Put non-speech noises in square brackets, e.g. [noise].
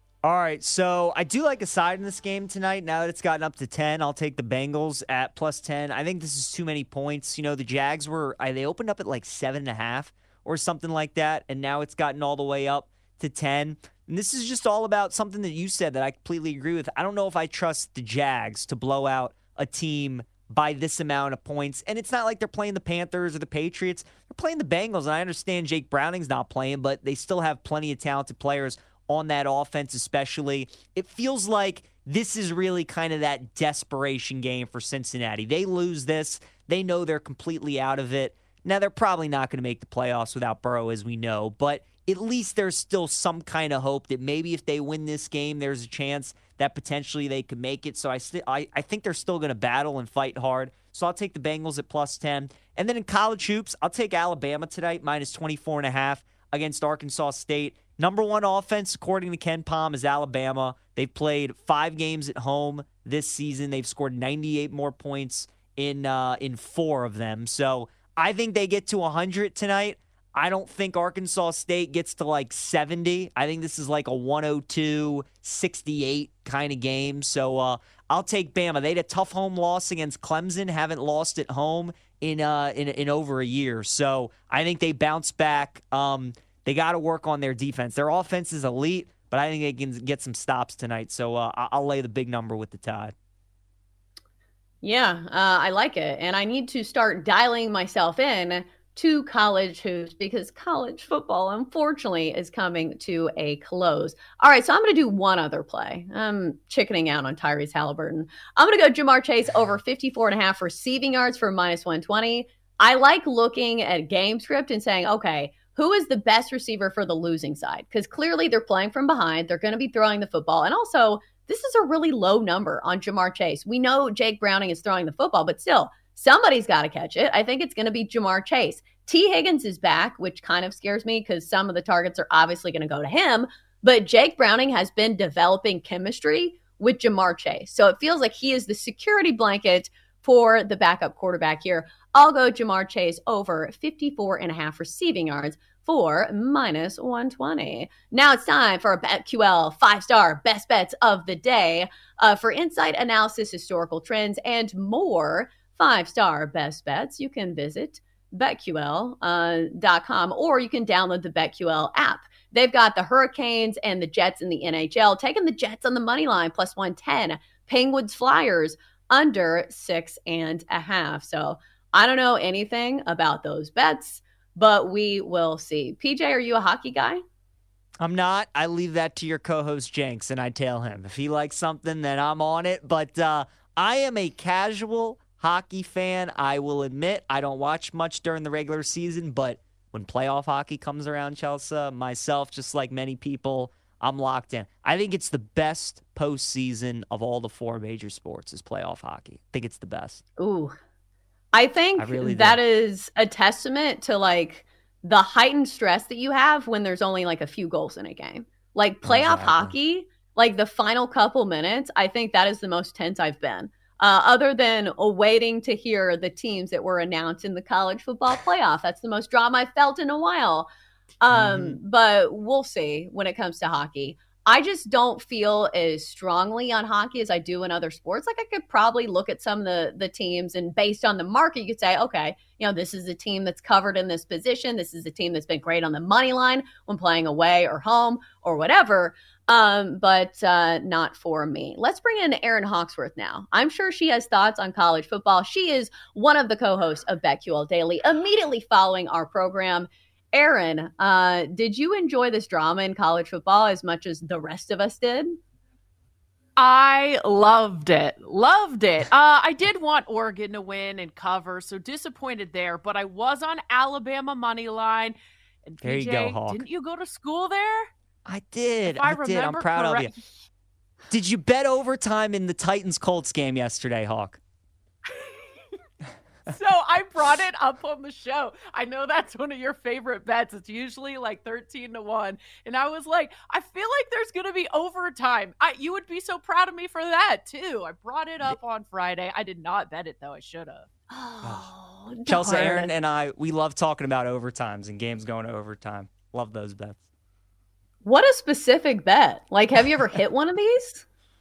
All right, so I do like a side in this game tonight. Now that it's gotten up to 10, I'll take the Bengals at plus 10. I think this is too many points. You know, the Jags were, uh, they opened up at like seven and a half or something like that, and now it's gotten all the way up to 10. And this is just all about something that you said that I completely agree with. I don't know if I trust the Jags to blow out a team by this amount of points. And it's not like they're playing the Panthers or the Patriots. They're playing the Bengals. And I understand Jake Browning's not playing, but they still have plenty of talented players on that offense, especially. It feels like this is really kind of that desperation game for Cincinnati. They lose this, they know they're completely out of it. Now, they're probably not going to make the playoffs without Burrow, as we know, but at least there's still some kind of hope that maybe if they win this game, there's a chance that potentially they could make it. So I, st- I, I think they're still going to battle and fight hard. So I'll take the Bengals at plus 10. And then in college hoops, I'll take Alabama tonight, minus 24 and a half against Arkansas State. Number one offense, according to KenPom, is Alabama. They've played five games at home this season. They've scored 98 more points in uh, in four of them. So I think they get to 100 tonight. I don't think Arkansas State gets to like 70. I think this is like a 102 68 kind of game. So uh, I'll take Bama. They had a tough home loss against Clemson, haven't lost at home in uh in, in over a year. So I think they bounce back. Um, they got to work on their defense. Their offense is elite, but I think they can get some stops tonight. So uh, I'll lay the big number with the Tide. Yeah, uh, I like it. And I need to start dialing myself in to college hoops because college football, unfortunately, is coming to a close. All right, so I'm going to do one other play. I'm chickening out on Tyrese Halliburton. I'm going to go Ja'Marr Chase [sighs] over 54 and a half receiving yards for minus 120. I like looking at game script and saying, okay, who is the best receiver for the losing side? Because clearly they're playing from behind. They're going to be throwing the football. And also, this is a really low number on Ja'Marr Chase. We know Jake Browning is throwing the football, but still, somebody's got to catch it. I think it's going to be Ja'Marr Chase. Tee Higgins is back, which kind of scares me because some of the targets are obviously going to go to him. But Jake Browning has been developing chemistry with Ja'Marr Chase. So it feels like he is the security blanket for the backup quarterback here. I'll go Ja'Marr Chase over 54 and a half receiving yards for minus 120. Now it's time for a BetQL five star best bets of the day. Uh, for insight analysis, historical trends, and more five star best bets, you can visit betql.com uh, or you can download the BetQL app. They've got the Hurricanes and the Jets in the NHL, taking the Jets on the money line plus 110, Penguins Flyers under six and a half. So I don't know anything about those bets, but we will see. PJ, are you a hockey guy? I'm not. I leave that to your co-host Jenks, and I tell him if he likes something, then I'm on it. But uh, I am a casual hockey fan. I will admit I don't watch much during the regular season, but when playoff hockey comes around, Chelsea, myself, just like many people, I'm locked in. I think it's the best postseason of all the four major sports is playoff hockey. I think it's the best. Ooh. I think I really that do. is a testament to like the heightened stress that you have when there's only like a few goals in a game. Like playoff exactly. hockey, like the final couple minutes, I think that is the most tense I've been uh, other than waiting to hear the teams that were announced in the college football playoff. That's the most drama I've felt in a while. Um, mm-hmm. But we'll see when it comes to hockey. I just don't feel as strongly on hockey as I do in other sports. Like I could probably look at some of the the teams and based on the market, you could say, okay, you know, this is a team that's covered in this position. This is a team that's been great on the money line when playing away or home or whatever um, but uh, not for me. Let's bring in Erin Hawksworth now. I'm sure she has thoughts on college football. She is one of the co-hosts of BetQL Daily, immediately following our program. Erin, uh, did you enjoy this drama in college football as much as the rest of us did? I loved it. Loved it. Uh, I did want Oregon to win and cover, so disappointed there, but I was on Alabama money line. And PJ, there you go, Hawk. Didn't you go to school there? I did. I, I did. I'm proud correct- of you. Did you bet overtime in the Titans Colts game yesterday, Hawk? So I brought it up on the show. I know that's one of your favorite bets. It's usually like 13 to 1. And I was like, I feel like there's going to be overtime. I, you would be so proud of me for that, too. I brought it up on Friday. I did not bet it, though. I should have. Oh, [sighs] Chelsea, Erin, and I, we love talking about overtimes and games going to overtime. Love those bets. What a specific bet. Like, have you ever hit one of these?